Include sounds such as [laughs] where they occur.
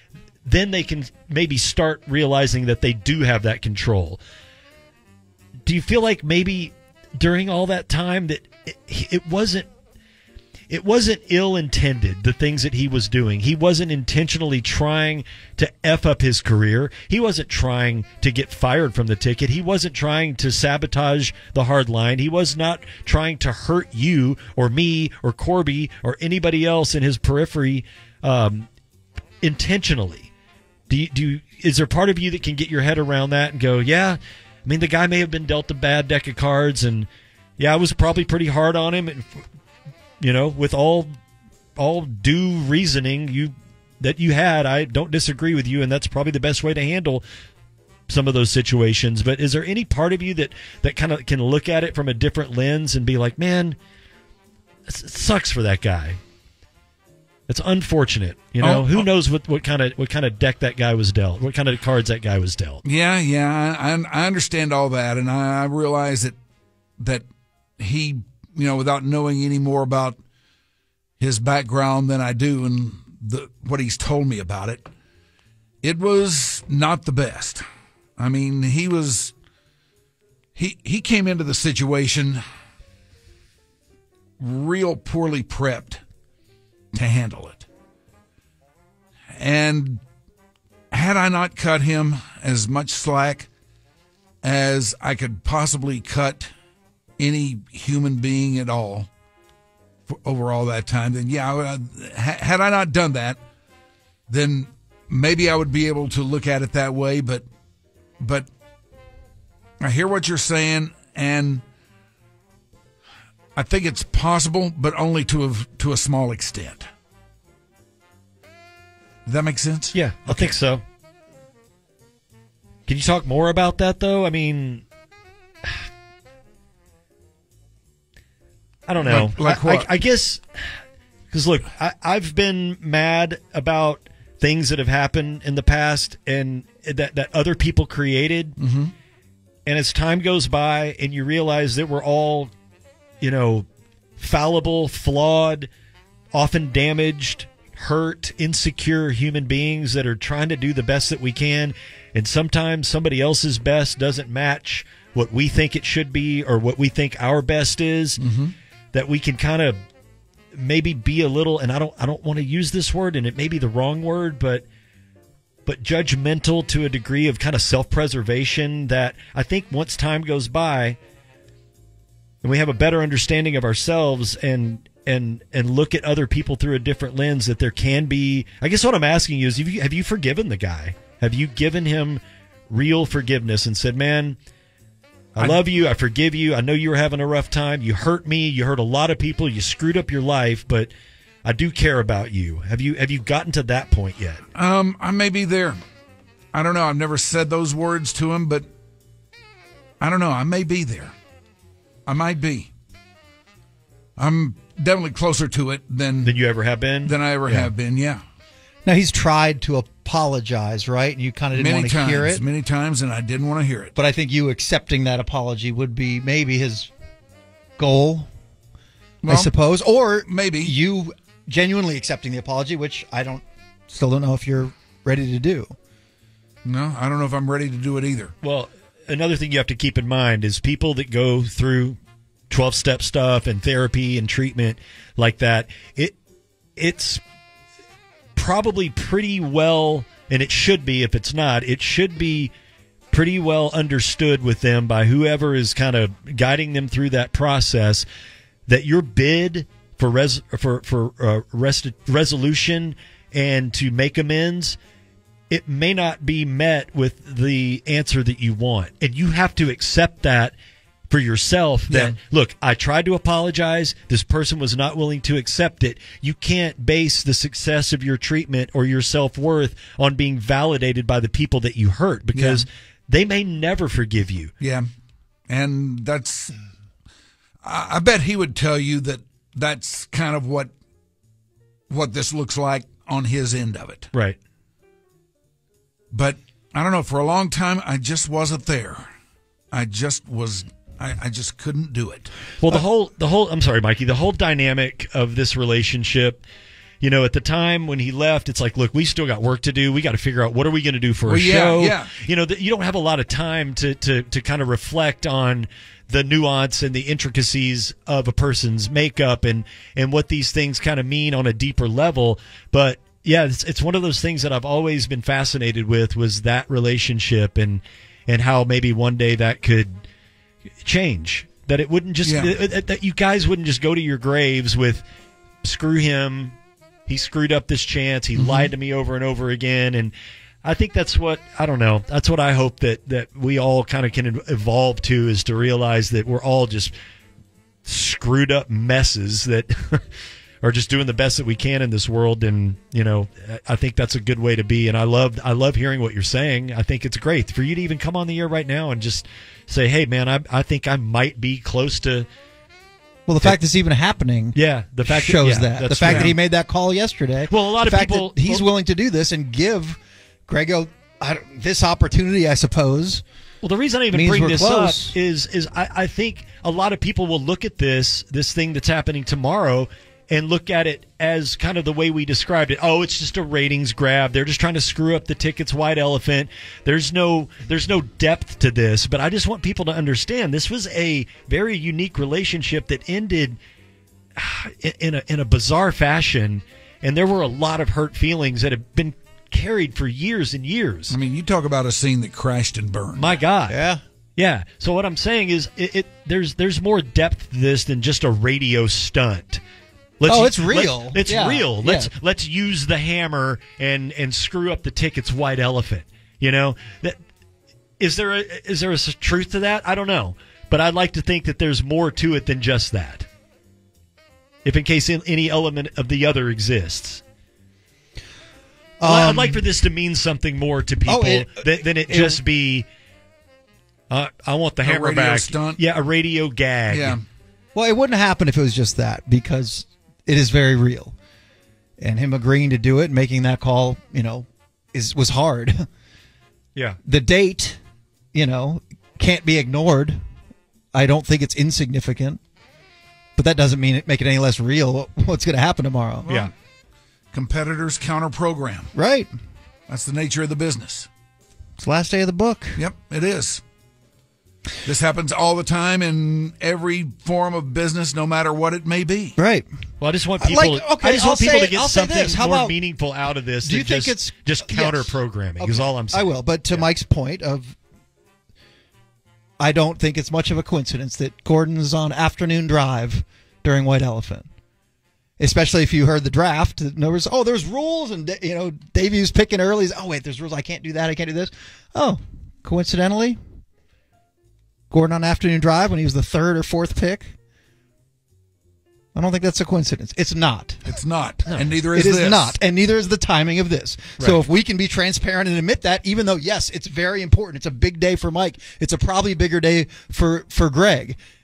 then they can maybe start realizing that they do have that control. Do you feel like maybe during all that time that it, it wasn't it wasn't ill intended, the things that he was doing. He wasn't intentionally trying to F up his career. He wasn't trying to get fired from the ticket. He wasn't trying to sabotage the hard line. He was not trying to hurt you or me or Corby or anybody else in his periphery um, intentionally. Do you, do you, is there part of you that can get your head around that and go, yeah, I mean, the guy may have been dealt a bad deck of cards, and yeah, I was probably pretty hard on him. And you know, with all all due reasoning you that you had, I don't disagree with you, and that's probably the best way to handle some of those situations. But is there any part of you that that kind of can look at it from a different lens and be like, man, it sucks for that guy. It's unfortunate, you know. Oh, Who oh. knows what, what kind of what kind of deck that guy was dealt, what kind of cards that guy was dealt. Yeah, yeah, I, I understand all that, and I, I realize that that he, you know, without knowing any more about his background than I do and the what he's told me about it, it was not the best. I mean, he was he he came into the situation real poorly prepped to handle it. And had I not cut him as much slack as I could possibly cut any human being at all for over all that time, then yeah, I ha- had I not done that, then maybe I would be able to look at it that way. But, but I hear what you're saying, and I think it's possible, but only to a, to a small extent. Does that make sense? Yeah, I think so. Can you talk more about that though? I mean, I don't know. Like- like I, I- what? I, guess because look, I, I've been mad about things that have happened in the past and that that other people created. Mm-hmm. And as time goes by, and you realize that we're all, you know, fallible, flawed, often damaged, hurt, insecure human beings that are trying to do the best that we can. And sometimes somebody else's best doesn't match what we think it should be or what we think our best is. That we can kind of maybe be a little, and I don't, I don't want to use this word, and it may be the wrong word, but but judgmental to a degree of kind of self-preservation that I think once time goes by and we have a better understanding of ourselves and and and look at other people through a different lens that there can be I guess what I'm asking you is have you, have you forgiven the guy? Have you given him real forgiveness and said, "Man, I love you. I forgive you. I know you were having a rough time. You hurt me. You hurt a lot of people. You screwed up your life, but I do care about you." Have you have you gotten to that point yet? Um, I may be there. I don't know. I've never said those words to him, but I don't know. I may be there. I might be. I'm definitely closer to it than Than you ever have been? than I ever Yeah. have been. Yeah, Now he's tried to apologize, right? And you kind of didn't many want to times, hear it. many times, and I didn't want to hear it. But I think you accepting that apology would be maybe his goal, I suppose, or maybe. you genuinely accepting the apology, which I don't still don't know if you're ready to do. No, I don't know if I'm ready to do it either. Well, another thing you have to keep in mind is people that go through 12 step stuff and therapy and treatment like that, it it's probably pretty well and it should be if it's not, it should be pretty well understood with them by whoever is kind of guiding them through that process that your bid for res for for uh, rest, resolution and to make amends it may not be met with the answer that you want. And you have to accept that for yourself that Yeah. look, I tried to apologize, this person was not willing to accept it. You can't base the success of your treatment or your self-worth on being validated by the people that you hurt because they may never forgive you. Yeah, and that's. I, I bet he would tell you that that's kind of what what this looks like on his end of it. Right. But I don't know. For a long time, I just wasn't there. I just was. I, I just couldn't do it. Well, the whole the whole I'm sorry, Mikey, the whole dynamic of this relationship, you know, at the time when he left, it's like, look, we still got work to do. We got to figure out what are we going to do for Well, a yeah, show. yeah. You know, that you don't have a lot of time to to to kind of reflect on the nuance and the intricacies of a person's makeup and and what these things kind of mean on a deeper level, but yeah, it's, it's one of those things that I've always been fascinated with was that relationship and and how maybe one day that could change that it wouldn't just Yeah. that that you guys wouldn't just go to your graves with screw him. He screwed up this chance. He mm-hmm. lied to me over and over again. And i think that's what i don't know that's what i hope that that we all kind of can evolve to is to realize that we're all just screwed up messes that [laughs] are just doing the best that we can in this world, and you know, I- think that's a good way to be. And I love I love hearing what you're saying. I think it's great for you to even come on the air right now and just say, "Hey, man, I I think I might be close to." Well, the fact it's even happening Yeah, the fact that- shows yeah, that. The fact true. that he made that call yesterday. Well, a lot the of fact people- that he's well- willing to do this and give Greggo this opportunity, I suppose. Well, the reason I even bring this close. up is is I, I think a lot of people will look at this this thing that's happening tomorrow and look at it as kind of the way we described it. Oh, it's just a ratings grab. They're just trying to screw up the tickets white elephant. There's no there's no depth to this, but I just want people to understand this was a very unique relationship that ended [sighs] in- in a in a bizarre fashion and there were a lot of hurt feelings that have been carried for years and years. I mean, you talk about a scene that crashed and burned. My God. Yeah. Yeah. So what I'm saying is, it, it there's there's more depth to this than just a radio stunt. Let's, Oh, it's let- real. it's Yeah, real. Let's yeah. let's use the hammer and and screw up the tickets white elephant. You know that is there a, is there a truth to that? I don't know, but I'd like to think that there's more to it than just that. If in case any element of the other exists. Well, I'd Um, like for this to mean something more to people Oh, it- than, than it, it- just be. Uh, I want the A hammer radio back. stunt? Yeah, a radio gag. yeah. Well, it wouldn't happen if it was just that because it is very real. And him agreeing to do it, making that call, you know, is was hard. [laughs] yeah. the date, you know, can't be ignored. I don't think it's insignificant, but that doesn't mean it make it any less real. What's going to happen tomorrow? Yeah. Competitors counter program. Right. That's the nature of the business. It's the last day of the book. Yep, it is. This happens all the time in every form of business, no matter what it may be. Right. Well, I just want Uh, people. like, okay, I just I'll want people say- to get I'll say something this. How more about- meaningful out of this. Do you than think just, it's just counter programming? Is Okay. all I'm saying. I will, but to Yeah. Mike's point of, I don't think it's much of a coincidence that Gordon's on afternoon drive during White Elephant. Especially if you heard the draft, there was oh, there's rules, and you know Davey was picking early. Oh wait, there's rules. I can't do that. I can't do this. Oh, coincidentally, Gordon on afternoon drive when he was the third or fourth pick. I don't think that's a coincidence. It's not. It's not, and neither is It is this. not, and neither is the timing of this. So if we can be transparent and admit that, even though yes, it's very important, it's a big day for Mike. It's a probably bigger day for for Greg.